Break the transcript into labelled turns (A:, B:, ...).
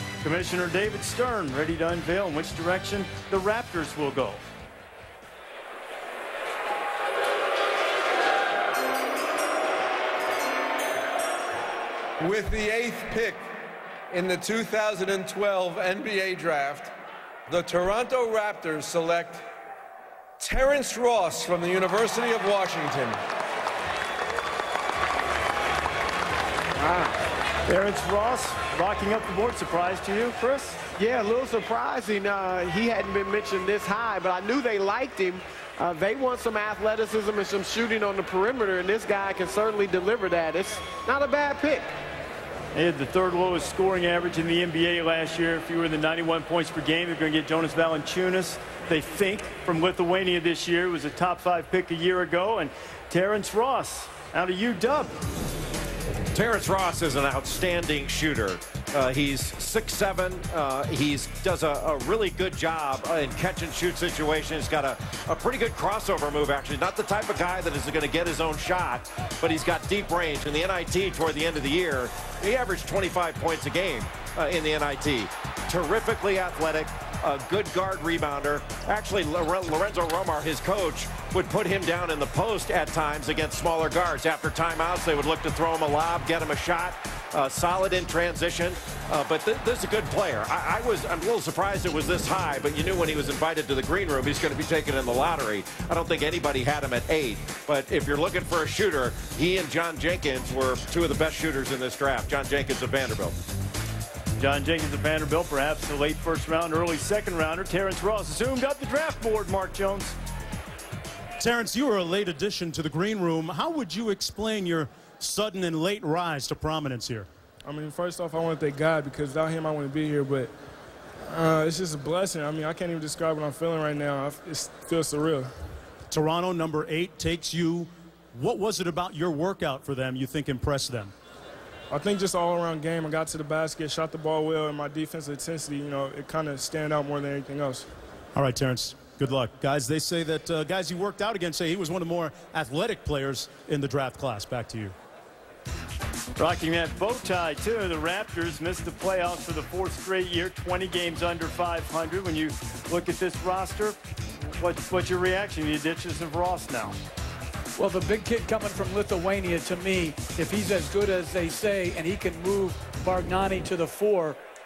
A: Commissioner David Stern ready to unveil in which direction the Raptors will go.
B: With the eighth pick in the 2012 NBA draft, the Toronto Raptors select Terrence Ross from the University of Washington.
A: Ah. Terrence Ross locking up the board. Surprise to you, Chris?
C: Yeah, a little surprising. Uh, he hadn't been mentioned this high, but I knew they liked him. Uh, they want some athleticism and some shooting on the perimeter, and this guy can certainly deliver that. It's not a bad pick.
A: They had the third lowest scoring average in the NBA last year, fewer than 91 points per game. They're going to get Jonas Valanciunas, they think, from Lithuania this year. It was a top five pick a year ago. And Terrence Ross out of UW.
D: Terrence Ross is an outstanding shooter. Uh, he's 6'7". Uh, he does a, a, really good job in catch and shoot situations. He's got a, a pretty good crossover move, actually. Not the type of guy that is going to get his own shot, but he's got deep range. In the NIT toward the end of the year, he averaged 25 points a game uh, in the NIT. Terrifically athletic, a good guard rebounder. Actually, Lorenzo Romar, his coach, would put him down in the post at times against smaller guards. After timeouts, they would look to throw him a lob, get him a shot. Uh, solid in transition, uh, but th this is a good player. I, I, was I'm a little surprised it was this high, but you knew when he was invited to the green room, he's going to be taken in the lottery. I don't think anybody had him at eight, but if you're looking for a shooter, he and John Jenkins were two of the best shooters in this draft. John Jenkins of Vanderbilt.
A: John Jenkins of Vanderbilt, perhaps the late first round, early second rounder. Terrence Ross zoomed up the draft board, Mark Jones.
E: Terrence, you were a late addition to the green room. How would you explain your sudden and late rise to prominence here?
F: I mean, first off, I want to thank God because without him, I wouldn't be here. But uh, it's just a blessing. I mean, I can't even describe what I'm feeling right now. It feels surreal.
E: Toronto, number eight, takes you. What was it about your workout for them you think impressed them?
F: I think just all around game. I got to the basket, shot the ball well, and my defensive intensity, you know, it kind of stand out more than anything else.
E: All right, Terrence. Good luck. Guys, they say that uh, guys he worked out against say he was one of the more athletic players in the draft class. Back to you.
A: Rocking that bow tie, too. The Raptors missed the playoffs for the fourth straight year, 20 games under 500. When you look at this roster, what, what's your reaction the additions of Ross now?
G: Well, the big kid coming from Lithuania, to me, if he's as good as they say and he can move Bargnani to the four,